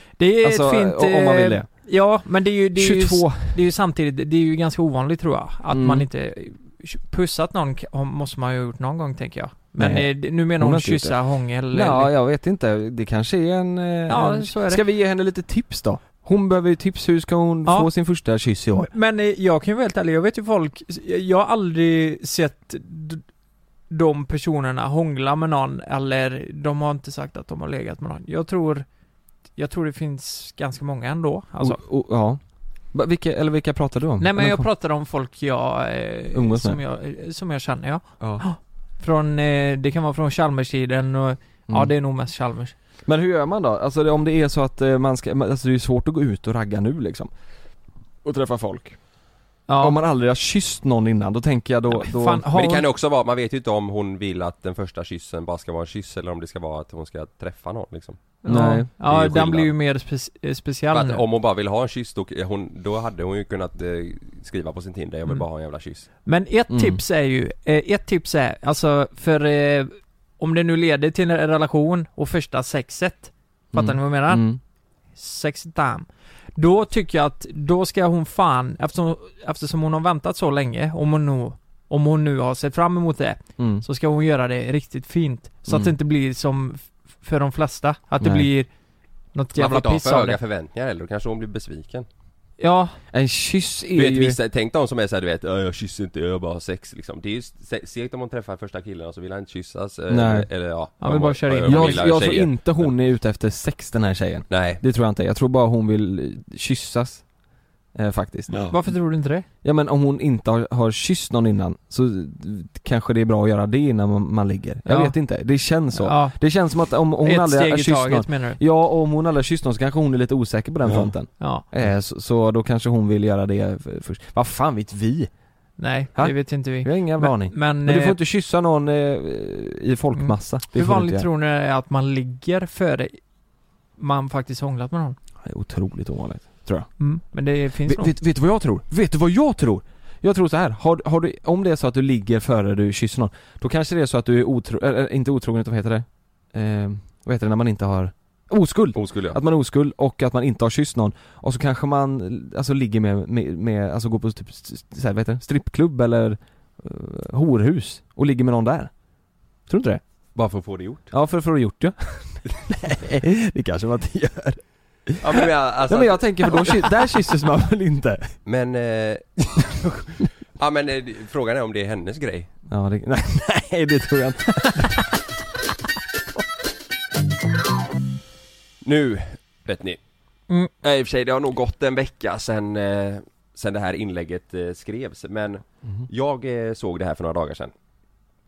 Det är alltså ett fint... eh, om man vill eh, det Ja, men det är ju... Det är 22, Ju, det är ju samtidigt, det är ju ganska ovanligt tror jag. Att Mm. man inte pussat någon k- om- måste man ju ha gjort någon gång tänker jag. Men Nej. eh, det- nu menar Hon hon, har inte gjort kyssa, hångel. Ja, eller- jag vet inte. Det kanske är en... eh, Ja, en... så är det. Ska vi ge henne lite tips då? Hon behöver ju tips, hur ska hon Ja. få sin första kyss i år? Men eh, jag kan ju vara helt ärlig, jag vet ju folk, jag har aldrig sett d- de personerna hångla med någon eller de har inte sagt att de har legat med någon. Jag tror, jag tror det finns ganska många ändå. Alltså. O, o, ja. Va, vilka, eller vilka pratar du om? Nej men Eller jag kom- pratar om folk jag, eh, Umgås som med. jag, eh, som jag känner ja. ja. Från, eh, det kan vara från Chalmers-tiden och, ja Mm. det är nog mest Chalmers. Men hur gör man då? Alltså det- om det är så att eh, man ska, men, alltså det är ju svårt att gå ut och ragga nu liksom Och träffa folk Ja. Om man aldrig har kysst någon innan, då tänker jag då, då Fan, har Men det kan hon- ju också vara, man vet ju inte om hon vill att den första kyssen bara ska vara en kyss eller om det ska vara att hon ska träffa någon liksom. Nej. Det är Ja, ju den skillnad. blir ju mer spe- eh, För speciell att nu. om hon bara vill ha en kyss då, hon, då hade hon ju kunnat eh, skriva på sin Tinder, jag vill Mm. bara ha en jävla kyss. Men ett Mm. tips är ju, eh, ett tips är, alltså för eh, om det nu leder till en relation och första sexet, fattar ni vad jag menar? Mm. Sex time. Då tycker jag att, då ska hon fan, eftersom, eftersom hon har väntat så länge, om hon nu, om hon nu har sett fram emot det, Mm. så ska hon göra det riktigt fint. Så Mm. att det inte blir som f- för de flesta, att det Nej. blir något Man får jävla inte ha piss för av höga det. förväntningar eller då kanske hon blir besviken. Ja, En kyss är Du vet ju... vissa, tänk de som är såhär du vet, "Äh, jag kysser inte, jag bara har sex liksom. Det är ju se- segt om hon träffar första killen och så vill han inte kyssas. eh, Nej. Eller ja. Han vill bara köra in. Jag Jag, gillar jag tror tjejer. inte hon är ute efter sex den här tjejen Nej. Det tror jag inte, jag tror bara hon vill eh, kyssas eh, Faktiskt varför tror du inte det? Ja men om hon inte har, har kysst någon innan så eh, kanske det är bra att göra det innan man, man ligger Jag Ja. vet inte, det känns så Ja, Det känns som att om, om hon ett aldrig har steg i kysst någon taget menar du? Ja, och om hon aldrig har kysst någon så kanske hon är lite osäker på den Ja. fronten Ja, Mm. eh, så, så då kanske hon vill göra det för- först Vad fan vet vi? nej, Ha? det vet inte vi. Vi har ingen jävla aning Men, Men du får eh, inte kyssa någon eh, i folkmassa Det hur får du inte vanligt göra. tror ni det är att man ligger före man faktiskt hånglat med någon? Det är otroligt ovanligt Tror jag Mm. Men det finns vet, nog. vet, vet du vad jag tror? Vet du vad jag tror? Jag tror så här, har, har du, om det är så att du ligger före du kysser någon Då kanske det är så att du är otro, eller inte otrogen utan vad heter det? Eh, vad heter det när man inte har Oskuld! Oskuld ja. Att man är oskuld och att man inte har kysst någon och så kanske man alltså ligger med, med, med alltså går på typ, s- så här, vad heter det, strippklubb eller uh, horhus och ligger med någon där. Tror du inte det? Bara för att få det gjort. Ja, för, för att ha gjort det. Nej, det kanske man inte gör. Ja men jag, alltså, Nej men jag tänker för då, ky- där kysses man väl inte? men, eh, Ja men eh, frågan är om det är hennes grej. Ja, det, nej, nej det tror jag inte. Nu, vet ni. Mm. Nej i och för sig, det har nog gått en vecka sen, eh, sen det här inlägget eh, skrevs men Mm-hmm. jag eh, såg det här för några dagar sedan.